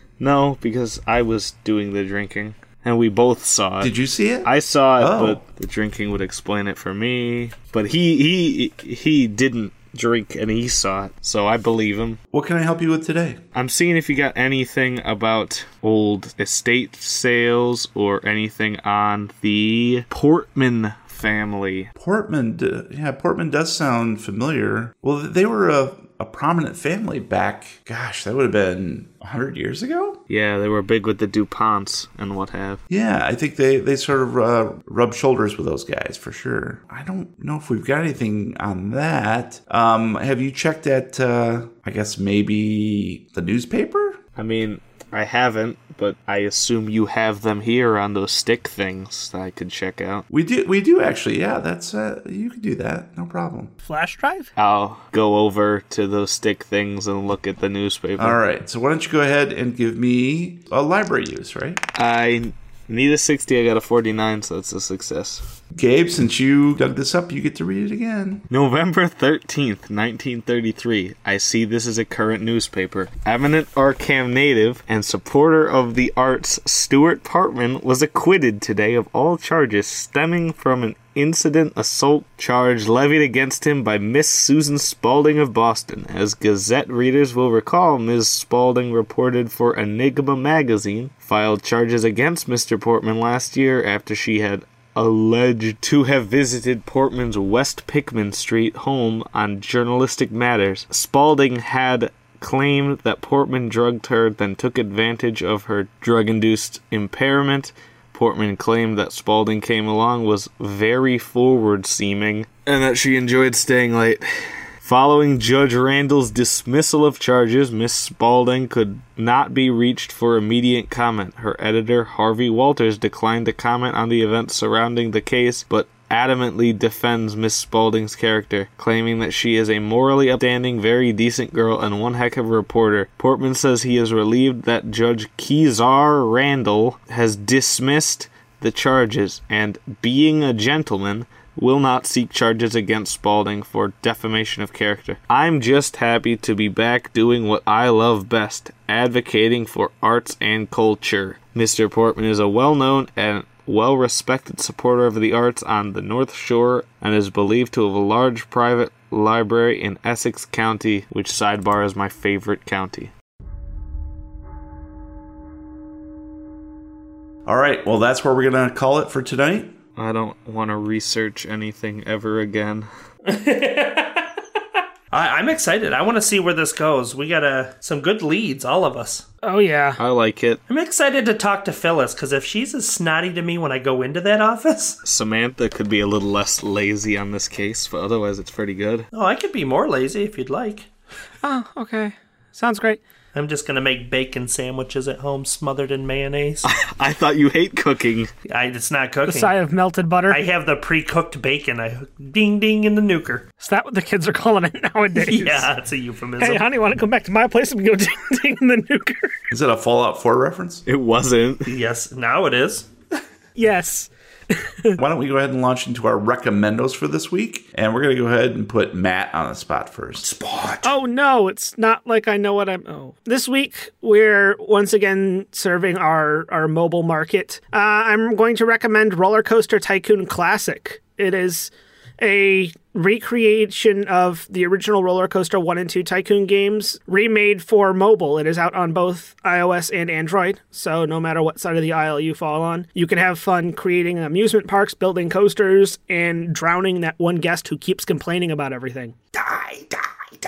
No, because I was doing the drinking. and we both saw it. Did you see it? I saw it, Oh. but the drinking would explain it for me. But he he he didn't drink, and he saw it, so I believe him. what can I help you with today? I'm seeing if you got anything about old estate sales or anything on the Portman family. Portman, d- yeah, Portman does sound familiar. Well, they were a, a prominent family back, gosh, that would have been 100 years ago? Yeah, they were big with the Duponts and what have. Yeah, I think they, they sort of uh, rub shoulders with those guys for sure. I don't know if we've got anything on that. Um, have you checked at, uh, I guess, maybe the newspaper? I mean, I haven't, but I assume you have them here on those stick things that I could check out. We do, we do actually. Yeah, that's uh, you can do that, no problem. Flash drive? I'll go over to those stick things and look at the newspaper. All right, so why don't you go ahead and give me a library use, right? I need a 60, I got a 49, so that's a success. Gabe, since you dug this up, you get to read it again. November 13th, 1933. I see this is a current newspaper. Eminent Arkham native and supporter of the arts Stuart Partman was acquitted today of all charges stemming from an incident assault charge levied against him by Miss Susan Spaulding of Boston. As Gazette readers will recall, Ms. Spaulding reported for Enigma magazine filed charges against Mr. Portman last year after she had alleged to have visited Portman's West Pickman Street home on journalistic matters. Spalding had claimed that Portman drugged her, then took advantage of her drug induced impairment. Portman claimed that Spalding came along was very forward seeming and that she enjoyed staying late. Following Judge Randall's dismissal of charges, Miss Spaulding could not be reached for immediate comment. Her editor, Harvey Walters, declined to comment on the events surrounding the case, but adamantly defends Miss Spaulding's character, claiming that she is a morally upstanding, very decent girl and one heck of a reporter. Portman says he is relieved that Judge Kezar Randall has dismissed the charges and being a gentleman will not seek charges against Spalding for defamation of character. I'm just happy to be back doing what I love best, advocating for arts and culture. Mr. Portman is a well-known and well-respected supporter of the arts on the North Shore and is believed to have a large private library in Essex County, which sidebar is my favorite county. All right, well, that's where we're going to call it for tonight. I don't want to research anything ever again. I, I'm excited. I want to see where this goes. We got uh some good leads, all of us. Oh, yeah. I like it. I'm excited to talk to Phyllis because if she's as snotty to me when I go into that office, Samantha could be a little less lazy on this case, but otherwise it's pretty good. oh, I could be more lazy if you'd like. Oh, okay. Sounds great. I'm just gonna make bacon sandwiches at home, smothered in mayonnaise. I thought you hate cooking. I, it's not The cooking. side of melted butter. I have the pre-cooked bacon. I hook ding ding in the nuker. Is that what the kids are calling it nowadays? Yeah, it's a euphemism. Hey, honey, want to come back to my place and go ding ding in the nuker? Is that a Fallout 4 reference? It wasn't. Yes, now it is. yes. Why don't we go ahead and launch into our recommendos for this week? And we're going to go ahead and put Matt on the spot first. Oh no, it's not like I know what I'm. Oh, this week we're once again serving our our mobile market. Uh, I'm going to recommend Roller Coaster Tycoon Classic. It is a recreation of the original Roller Coaster One and Two Tycoon games, remade for mobile. It is out on both iOS and Android, so no matter what side of the aisle you fall on, you can have fun creating amusement parks, building coasters, and drowning that one guest who keeps complaining about everything.